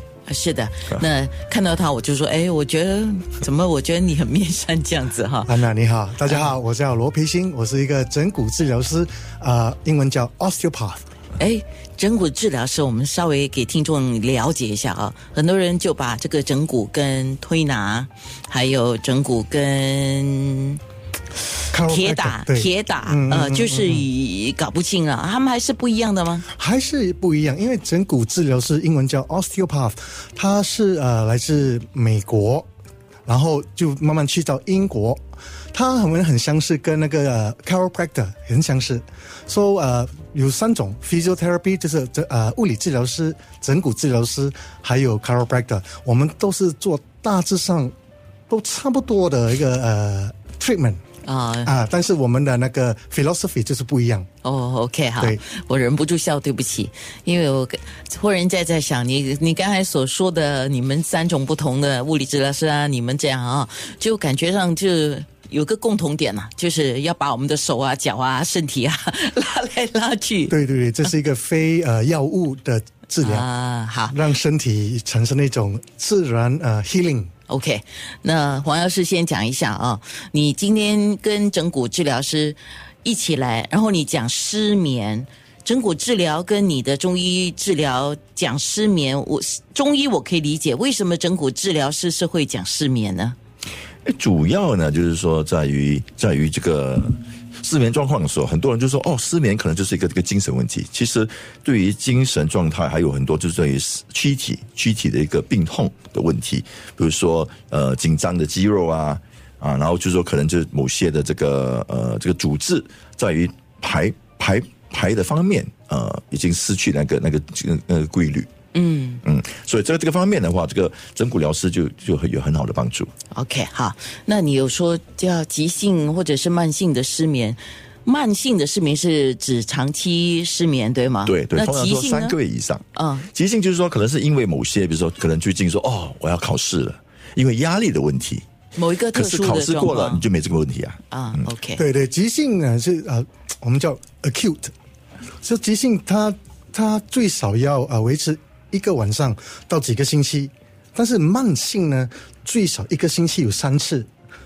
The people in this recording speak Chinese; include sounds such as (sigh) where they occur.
是的，那看到他我就说，哎，我觉得怎么？我觉得你很面善这样子哈。安娜你好，大家好，我叫罗培新，我是一个整骨治疗师，啊，英文叫 osteopath。哎，整骨治疗师，我们稍微给听众了解一下啊。很多人就把这个整骨跟推拿，还有整骨跟。铁打铁打，呃，就是搞不清了，他们还是不一样的吗？还是不一样，因为整骨治疗是英文叫 osteopath，它是呃来自美国，然后就慢慢去到英国，它很很相似，跟那个 chiropractor 很相似。说呃有三种 physiotherapy，就是这呃物理治疗师、整骨治疗师，还有 chiropractor，我们都是做大致上都差不多的一个呃 treatment。啊啊！但是我们的那个 philosophy 就是不一样哦。OK 哈，我忍不住笑，对不起，因为我忽然间在想，你你刚才所说的你们三种不同的物理治疗师啊，你们这样啊，就感觉上就有个共同点嘛，就是要把我们的手啊、脚啊、身体啊 (laughs) 拉来拉去。对对对，这是一个非呃药物的治疗啊，好，让身体产生那种自然呃 healing。OK，那黄药师先讲一下啊，你今天跟整骨治疗师一起来，然后你讲失眠，整骨治疗跟你的中医治疗讲失眠，我中医我可以理解，为什么整骨治疗师是会讲失眠呢？主要呢就是说在于在于这个。失眠状况的时候，很多人就说：“哦，失眠可能就是一个这个精神问题。”其实，对于精神状态，还有很多就是对于躯体躯体的一个病痛的问题，比如说呃紧张的肌肉啊啊，然后就说可能就是某些的这个呃这个主治在于排排排的方面呃已经失去那个那个那个规律。嗯嗯，所以在这个方面的话，这个整骨疗师就就会有很好的帮助。OK，好，那你有说叫急性或者是慢性的失眠？慢性的失眠是指长期失眠，对吗？对对，通常说三个月以上。嗯，急性就是说可能是因为某些，比如说可能最近说哦，我要考试了，因为压力的问题。某一个特殊的考试过了，你就没这个问题啊。啊，OK，对对，急性呢是呃，我们叫 acute，就急性它它最少要呃维持。一个晚上到几个星期，但是慢性呢，最少一个星期有三次，